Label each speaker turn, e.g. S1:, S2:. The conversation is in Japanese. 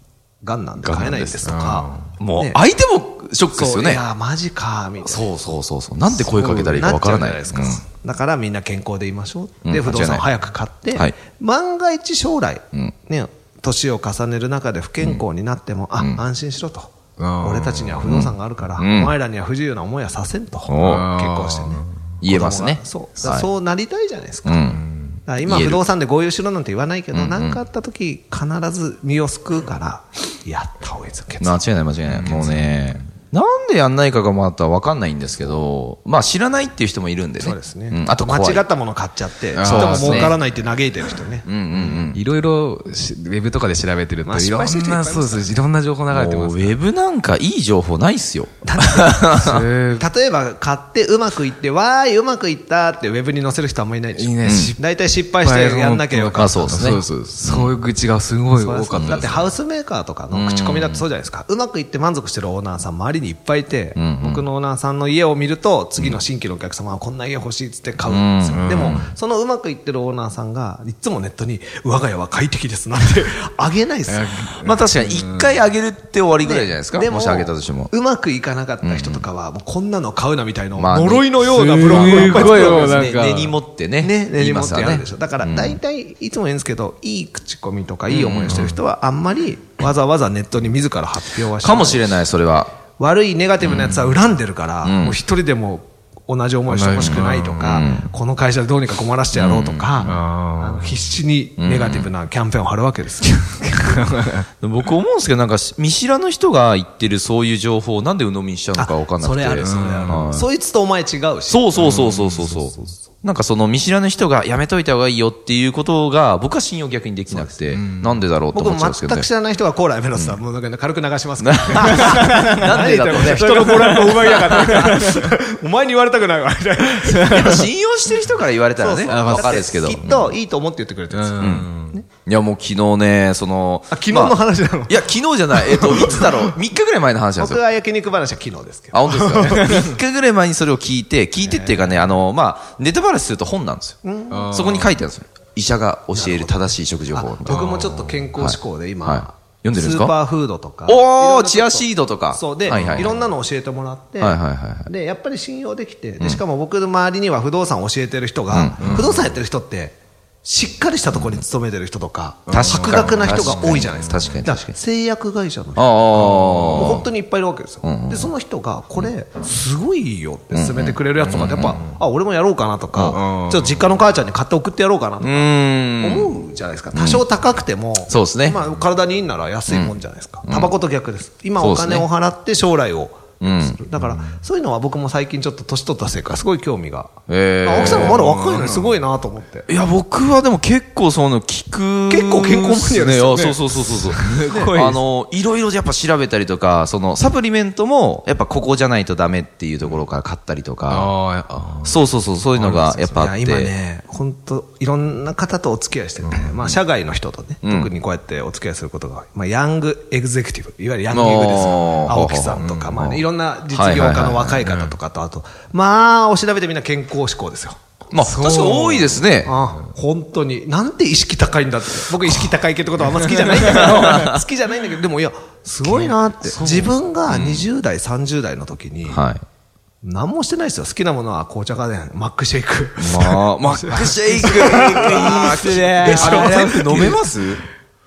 S1: がんなんで買えないんですとか。
S2: もう
S1: ね
S2: 相手もショックですよ
S1: そうい
S2: ね。
S1: や、マジか、みたいな。
S2: そうそうそうそう。なんで声かけたらいいかわからない。
S1: そうっちゃう
S2: う
S1: じゃ
S2: ん
S1: ですか。だからみんな健康でいましょ
S2: うん
S1: う。で、不動
S2: 間違いな
S1: 産
S2: い
S1: を早く買って
S2: はい、
S1: 万が一将来
S2: ん、
S1: ね、年を重ねる中で不健康になっても、あ、安心しろと。
S3: うん
S1: 俺たちには不動産があるから、お
S2: ん
S1: 前らには不自由な思いはさせんと。結
S2: おう
S1: 婚してね。
S2: 言えますね
S1: 子供がそう。だか
S2: は
S1: ら
S2: い
S1: そうなりたいじゃないですか。
S2: う
S1: だ
S2: ん。
S1: から今
S2: 言える
S1: 不動産で合意しろなんて言わないけど、何かあった時必ず身を救うから、やった方がいいですよ、決
S2: 間違いない間違いない。もうね、なんでやんないかがまたわかんないんですけど、まあ知らないっていう人もいるんでね。
S1: そうですね
S2: ん。あ
S1: あ
S2: と
S1: と
S2: 怖
S1: 間
S2: い
S1: 違ったもの買っちゃって、ち
S3: あー
S1: っとも儲からないって嘆いてる人ね。
S2: うんうんうん。
S3: いろいろし、ウェブとかで調べてる
S1: ま
S3: と、
S1: あ
S3: いろ
S1: 失
S3: ん
S1: 敗してる人いっぱいいま
S3: な、
S1: す
S3: そうです。いろんな情報流れて
S2: もう
S3: ま
S2: ウ
S3: す。
S2: ェブなんかいい情報ないっすよ。
S3: す
S1: 例えば買ってうまくいって、わーい、うまくいったってウェブに載せる人あんまりいないでしょ。
S3: いいね
S1: うん
S3: 失
S1: 大体失敗してやんなきゃよか
S2: あ
S1: った。
S2: そうですね
S3: そうそうそういう愚痴がすごい多かっ
S1: だ
S3: た
S1: って
S3: です。
S1: ハウスメーカーとかの口コミだってそうじゃないですか。うまくいって満足してるオーナーさん周りにいっぱいいて、僕のオーナーさんの家を見ると、次の新規のお客様はこんな家欲しいっつって買うんですよ。でも、そのうまくいってるオーナーさんが、いつもネットに、我が家は快適ですなんて、あげないですよ。
S2: まあ確かに一回上げるって終わりぐらいじゃないですか。
S1: で
S2: もし上げたとしても。
S1: うまくいかなかった人とかは、もうこんなの買うなみたいな、
S2: まあね
S1: 呪いのようなブログをいっぱい作るわけですね。
S3: すごいよなん
S2: 根
S3: か
S2: に持ってね。
S1: ね、
S2: 言い
S1: 練
S2: ま
S1: 馬っ
S2: す
S1: て
S2: わね
S1: あるでしょ。だから、大体、いつも言うんですけど、いい口コミとか、いい思いをしてる人は、あんまり、わざわざネットに自ら発表はしない。
S2: かもしれない、それは。
S1: 悪いネガティブなやつは恨んでるから、もう一人でも同じ思いしてほしくないとか、この会社でどうにか困らせてやろうとか、あの必死にネガティブなキャンペーンを張るわけですよ。
S2: 僕思うんですけど、なんかし見知らぬ人が言ってるそういう情報をなんで鵜呑みにしちゃうのかわかんなく
S1: そ
S2: て。
S1: れある、それあ
S2: はい
S1: る。そいつとお前違うし。
S2: そうそうそうそうそうそう。なんかその見知らぬ人がやめといた方がいいよっていうことが僕は信用逆にできなくて、なんでだろうと
S1: 僕
S2: 思
S1: も
S2: っちゃうんですけ
S1: 全
S2: どね
S1: く。知らない人がコーラやめろって言ったら、もうなんか軽く流 しますから。
S2: なんでだとね。
S1: 人のコーラを奪いやがって。お前に言われたくな いわ、みたいな。
S2: やっぱ信用してる人から言われたらね、
S1: そうそう
S2: わかるんですけど。
S1: きっといいと思って言ってくれてるんですよ。
S2: いやもう昨日ね、その、
S1: あ昨日の話なの
S2: まあいや、昨日じゃない。えっ と、いつだろう ?3 日ぐらい前の話なんです
S1: 僕
S2: よ。
S1: は焼肉話は昨日ですけど。
S2: あ、本当ですか ?3 日ぐらい 前にそれを聞いて、聞いてっていうかね、あの、まあ、ネタバラシすると本なんですよ。そこに書いてあるんですよ。医者が教える正しい食事法
S1: あ
S2: みたいな
S1: 僕もちょっと健康志向で今、
S2: はいはい読んでるんですか
S1: スーパーフードとか。
S2: おー
S1: いろんなこと
S2: チアシードとか
S1: そうで、
S2: はい
S1: い
S2: はいはい
S1: ろんなの教えてもらって、
S2: はいはいはいはい
S1: で、やっぱり信用できて、でしかも僕の周りには不動産教えてる人が、不動産やってる人って、しっかりしたところに勤めてる人とか、
S2: ん確か
S1: 博
S2: に
S1: 学な人が多いじゃないですか。
S2: 確かに確かに
S1: だら製薬会社の人。
S2: ああ
S1: もう本当にいっぱいいるわけですよ、
S2: うんうん
S1: でその人がこれすごいいいよって勧めてくれるやつとかってやっぱ、あ俺もやろうかなとか、ちょっと実家の母ちゃんに買って送ってやろうかなと
S2: う
S1: か
S2: ーん
S1: 思うじゃないですか多少高くても、
S2: そうですね
S1: まあ、体にいいなら安いもんじゃないですか、タバコと逆です今
S2: そう
S1: お
S2: ですね
S1: 金を払って将来を
S2: うん
S1: する、だからそういうのは僕も最近ちょっと年取ったせいかすごい興味が、
S2: へー
S1: あ奥さんがまだ若いのにすごいなと思って
S2: いや、僕はでも結構そういうの聞く。
S1: 結構健康マニアですよね
S2: あそうそうそうそうそう。あの、いろいろやっぱ調べたりとか、その、サプリメントも、やっぱここじゃないとダメっていうところから買ったりとか、
S3: ああ、
S2: そうそうそう、そういうのがやっぱあっ
S1: いや今
S2: て。
S1: ね、本当いろんな方とお付き合いしてて、まあ社外の人とね、
S2: うん
S1: 特にこうやってお付き合いすることが多い、まあヤングエグゼクティブ、いわゆるヤングエグです
S2: お
S1: よ。
S2: ー
S1: 青木さんと
S2: う
S1: か、
S2: ん
S1: まあね、いろんな実業
S2: はいはい
S1: 家
S2: はい
S1: の若い方とかと、あと、まあ、お調べてみんな健康志向ですよ。
S2: まあ、確かに多いですね。
S1: あ本当に。なんて意識高いんだって。僕意識高い系ってことはあんま好きじゃないんだ けど、好きじゃないんだけど、でもいや、すごいなって。自分が20代、30代の時に、
S2: はい。
S1: 何もしてないですよ。好きなものは紅茶家電、マックシェイク。
S2: まあ、マックシェイク。あー
S4: でしょ
S2: あれ全部飲めます